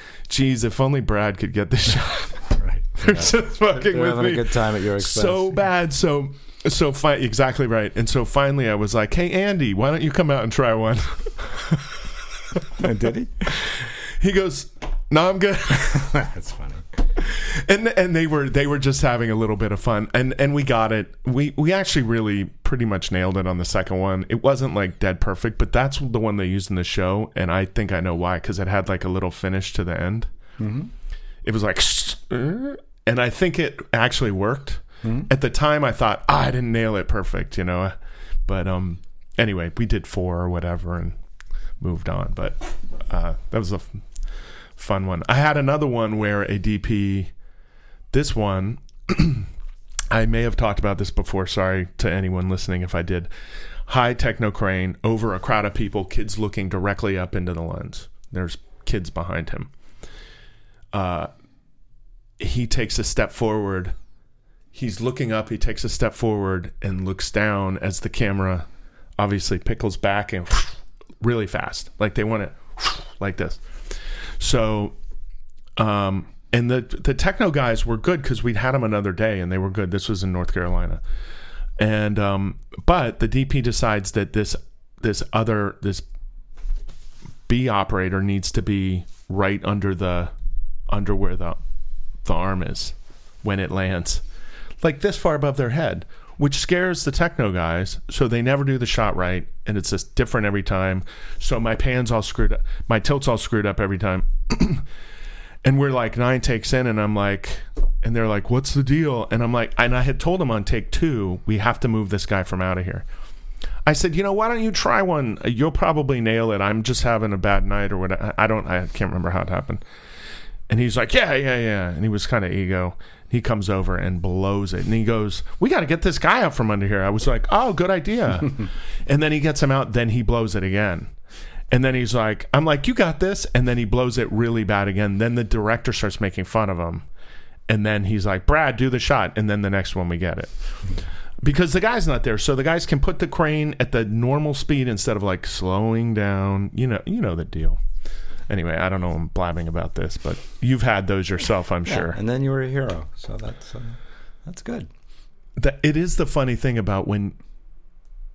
geez, if only Brad could get this shot. Right. they're just fucking They're with having me a good time at your expense. so bad. So so fi- exactly right. And so finally, I was like, "Hey, Andy, why don't you come out and try one?" Did he? He goes, "No, I'm good." That's funny. and and they were they were just having a little bit of fun and and we got it we we actually really pretty much nailed it on the second one it wasn't like dead perfect but that's the one they used in the show and i think i know why because it had like a little finish to the end it was like and i think it actually worked at the time i thought "Ah, i didn't nail it perfect you know but um anyway we did four or whatever and moved on but uh that was a f- fun one i had another one where a dp this one i may have talked about this before sorry to anyone listening if i did high techno crane over a crowd of people kids looking directly up into the lens there's kids behind him uh, he takes a step forward he's looking up he takes a step forward and looks down as the camera obviously pickles back and really fast like they want it like this so um, and the the techno guys were good because we'd had them another day and they were good. This was in North Carolina, and um, but the DP decides that this this other this B operator needs to be right under the under where the the arm is when it lands, like this far above their head, which scares the techno guys. So they never do the shot right, and it's just different every time. So my pan's all screwed up, my tilt's all screwed up every time and we're like nine takes in and i'm like and they're like what's the deal and i'm like and i had told them on take two we have to move this guy from out of here i said you know why don't you try one you'll probably nail it i'm just having a bad night or what i I don't i can't remember how it happened and he's like yeah yeah yeah and he was kind of ego he comes over and blows it and he goes we got to get this guy out from under here i was like oh good idea and then he gets him out then he blows it again and then he's like, I'm like, you got this. And then he blows it really bad again. Then the director starts making fun of him. And then he's like, Brad, do the shot. And then the next one, we get it. Because the guy's not there. So the guys can put the crane at the normal speed instead of like slowing down. You know, you know the deal. Anyway, I don't know I'm blabbing about this, but you've had those yourself, I'm sure. And then you were a hero, so that's uh, that's good. that it is the funny thing about when